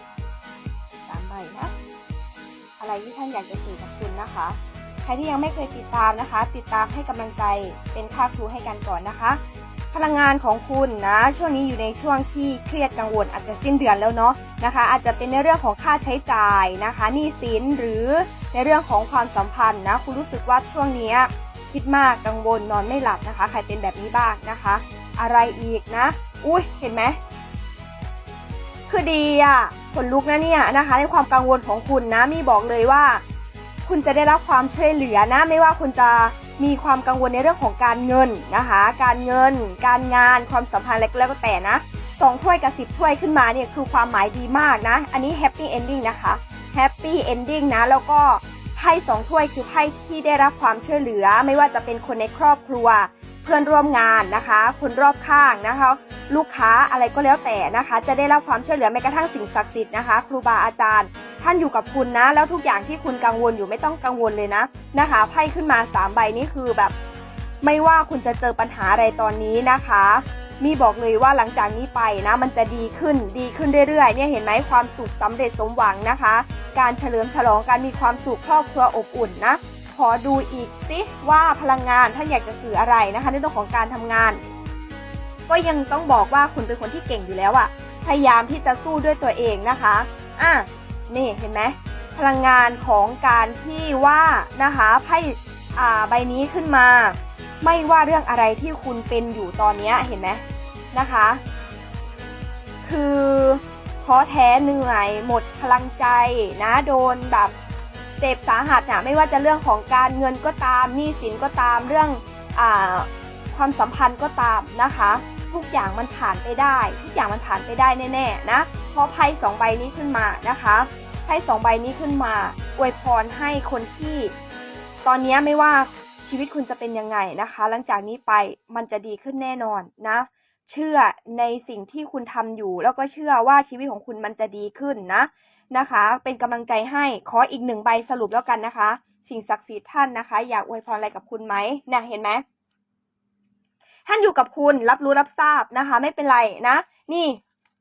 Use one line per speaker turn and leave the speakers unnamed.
สามใบนะอะไรที่ท่านอยากจะสื่อกับคุณนะคะ ใครที่ยังไม่เคยติดตามนะคะ ติดตามให้กำลังใจเป็นค่าครูให้กันก่อนนะคะ พลังงานของคุณนะช่วงนี้อยู่ในช่วงที่เครียดกังวลอาจจะสิ้นเดือนแล้วเนาะนะคะ อาจจะเป็นในเรื่องของค่าใช้จ่ายนะคะหนี้สินหรือในเรื่องของความสัมพันธ์นะคุณรู้สึกว่าช่วงนี้คิดมากกังวลนอนไม่หลับนะคะ ใครเป็นแบบนี้บ้างนะคะ อะไรอีกนะ อุ้ยเห็นไหมคือดีอะขนลุกนะเนี่ยนะคะ ในความกังวลของคุณนะมีบอกเลยว่า คุณจะได้รับความช่วยเหลือนะ ไม่ว่าคุณจะมีความกังวลในเรื่องของการเงินนะคะ การเงิน การงาน ความสัมพันธ์อะไรก็แล้วแต่นะสองถ้วยกับสิบถ้วยขึ้นมาเนี่ยคือความหมายดีมากนะ อันนี้แฮปปี้เอนดิ้งนะคะแฮปปี้เอนดิ้งนะ แล้วก็ไพ่สองถ้วยคือไพ่ที่ได้รับความช่วยเหลือ ไม่ว่าจะเป็นคนในครอบครัว เพื่อนร่วมงานนะคะ คนรอบข้างนะคะ ลูกค้าอะไรก็แล้วแต่นะคะ จะได้รับความช่วยเหลือแม้กระทั่งสิ่งศักดิ์สิทธิ์นะคะ ครูบาอาจารย์ ท่านอยู่กับคุณนะ แล้วทุกอย่างที่คุณกังวลอยู่ไม่ต้องกังวลเลยนะนะคะไพ่ขึ้นมา 3 ใบนี้คือแบบ ไม่ว่าคุณจะเจอปัญหาอะไรตอนนี้นะคะมีบอกเลยว่าหลังจากนี้ไปนะมันจะดีขึ้นดีขึ้นเรื่อยๆเนี่ยเห็นไหมความสุขสำเร็จสมหวังนะคะ การเฉลิมฉลองการมีความสุขครอบครัวอบอุ่นนะ ขอดูอีกสิว่าพลังงานท่านอยากจะสื่ออะไรนะคะ ในเรื่องของการทำงาน ก็ยังต้องบอกว่าคุณเป็นคนที่เก่งอยู่แล้วอะพยายามที่จะสู้ด้วยตัวเองนะคะอะนี่เห็นไหมพลังงานของการที่ว่านะคะไพ่อ่าใบนี้ขึ้นมา ไม่ว่าเรื่องอะไรที่คุณเป็นอยู่ตอนนี้เห็นไหมนะคะ คือท้อแท้เหนื่อยหมดพลังใจนะโดนแบบ เจ็บสาหัสนะไม่ว่าจะเรื่องของการเงินก็ตามหนี้สินก็ตามเรื่องอความสัมพันธ์ก็ตามนะคะ ทุกอย่างมันผ่านไปได้ ทุกอย่างมันผ่านไปได้แน่ๆนะเพราะไพ่สองใบนี้ขึ้นมานะคะไพ่สองใบนี้ขึ้นมาอวยพรให้คนที่ ตอนนี้ไม่ว่าชีวิตคุณจะเป็นยังไงนะคะ หลังจากนี้ไปมันจะดีขึ้นแน่นอนนะ เชื่อในสิ่งที่คุณทำอยู่ แล้วก็เชื่อว่าชีวิตของคุณมันจะดีขึ้นนะ นะคะ เป็นกำลังใจให้ขออีกหนึ่งใบสรุปแล้วกันนะคะ สิ่งศักดิ์สิทธิ์ท่านนะคะ อยากอวยพรอะไรกับคุณไหมเนี่ยเห็นไหมท่านอยู่กับคุณรับรู้รับทราบนะคะ ไม่เป็นไรนะ นี่